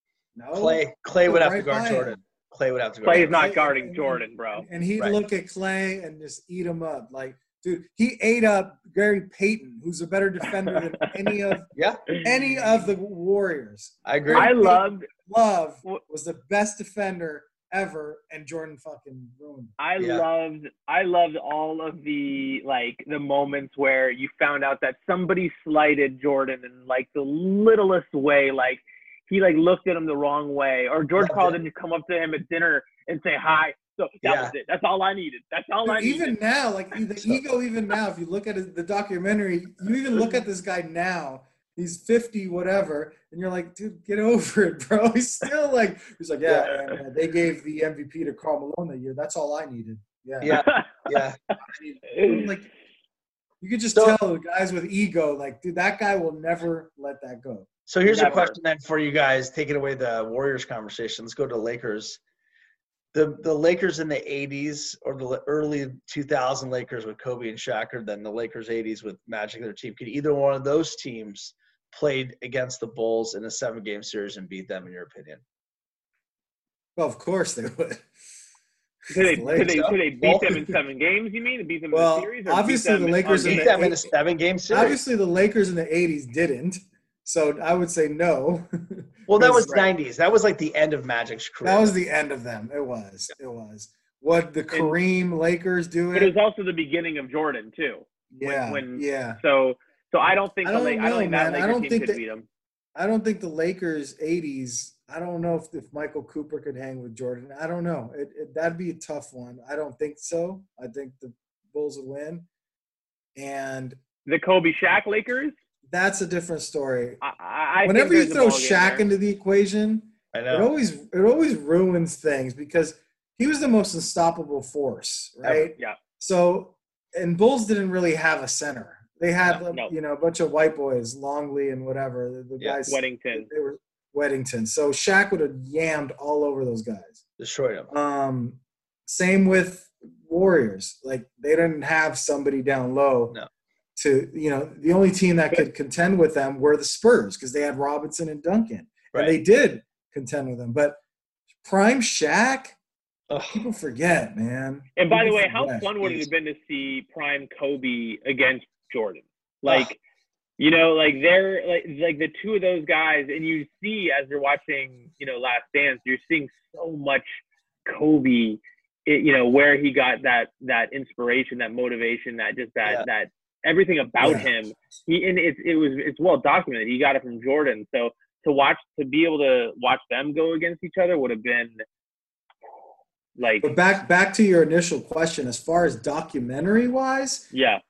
No. Clay. Clay would have to Right by guard him. Jordan. Clay would have to guard. Clay is Jordan. not guarding Jordan, bro. And he'd Right. look at Clay and just eat him up. Like, dude, he ate up Gary Payton, who's a better defender than any of Yeah, any of the Warriors. I agree. I loved Love Wh- was the best defender ever, and Jordan fucking ruined it. I Yeah. loved I loved all of the like the moments where you found out that somebody slighted Jordan in like the littlest way, like he like looked at him the wrong way, or George Loved Carl didn't come up to him at dinner and say hi. So that Yeah. was it. That's all I needed. That's all Oh, I Dude, needed. even now, like the So- ego, even now, if you look at it- the documentary, you even look at this guy now. He's fifty, whatever, and you're like, dude, get over it, bro. He's still like, he's like, yeah, man, man, they gave the MVP to Carl Malone that year. That's all I needed. Yeah, Yeah. yeah, like you could just So- tell the guys with ego, like, dude, that guy will never let that go. So here's a Never. question then for you guys, taking away the Warriors conversation. Let's go to Lakers. The the Lakers in the '80s or the early 2000 Lakers with Kobe and Shaq, or then the Lakers '80s with Magic and their team. Could either one of those teams played against the Bulls in a seven-game series and beat them? In your opinion? Well, of course they would. Could they, could they, Lakers. could they beat them in seven games? You mean beat them in Well, the series? Or obviously beat them the Lakers in, Beat in on the them in a eight- seven-game series. Obviously, the Lakers in the '80s didn't, so I would say no. Well, that was Right. '90s. That was like the end of Magic's career. that was the end of them. It was. It was. What the Kareem Lakers But it doing? was also the beginning of Jordan too. Yeah, when- yeah. So so I don't think I the don't La- I know, don't think man. that I Laker don't team think could that- beat them. I don't think the Lakers '80s. I don't know if, if Michael Cooper could hang with Jordan. I don't know. It, it, that'd be a tough one. I don't think so. I think the Bulls would win, and The Kobe Shaq Lakers. that's a different story. I, I I Whenever you think there's a throw ball game Shaq there. into the equation, I it know. always it always ruins things because he was the most unstoppable force, right? yeah. So and Bulls didn't really have a center. They had No, no. you know a bunch of white boys, Longley and whatever the, the Yeah, guys. Weddington. They were Weddington. So Shaq would have yammed all over those guys. Destroyed him. Um, same with Warriors. Like they didn't have somebody down low. No. To you know, the only team that could contend with them were the Spurs because they had Robinson and Duncan. Right. And they did contend with them. But prime Shaq, Ugh. people forget, man. And by the People way, how forget. fun would it Jeez. have been to see prime Kobe against Jordan? Ah. Like, you know, like they're like like the two of those guys, and you see as you're watching, you know, Last Dance, you're seeing so much Kobe, it, you know, where he got that that inspiration, that motivation, that just that Yeah. that everything about Yeah. him. He and it's it was it's well documented. He got it from Jordan, so to watch to be able to watch them go against each other would have been like But back back to your initial question, as far as documentary wise, yeah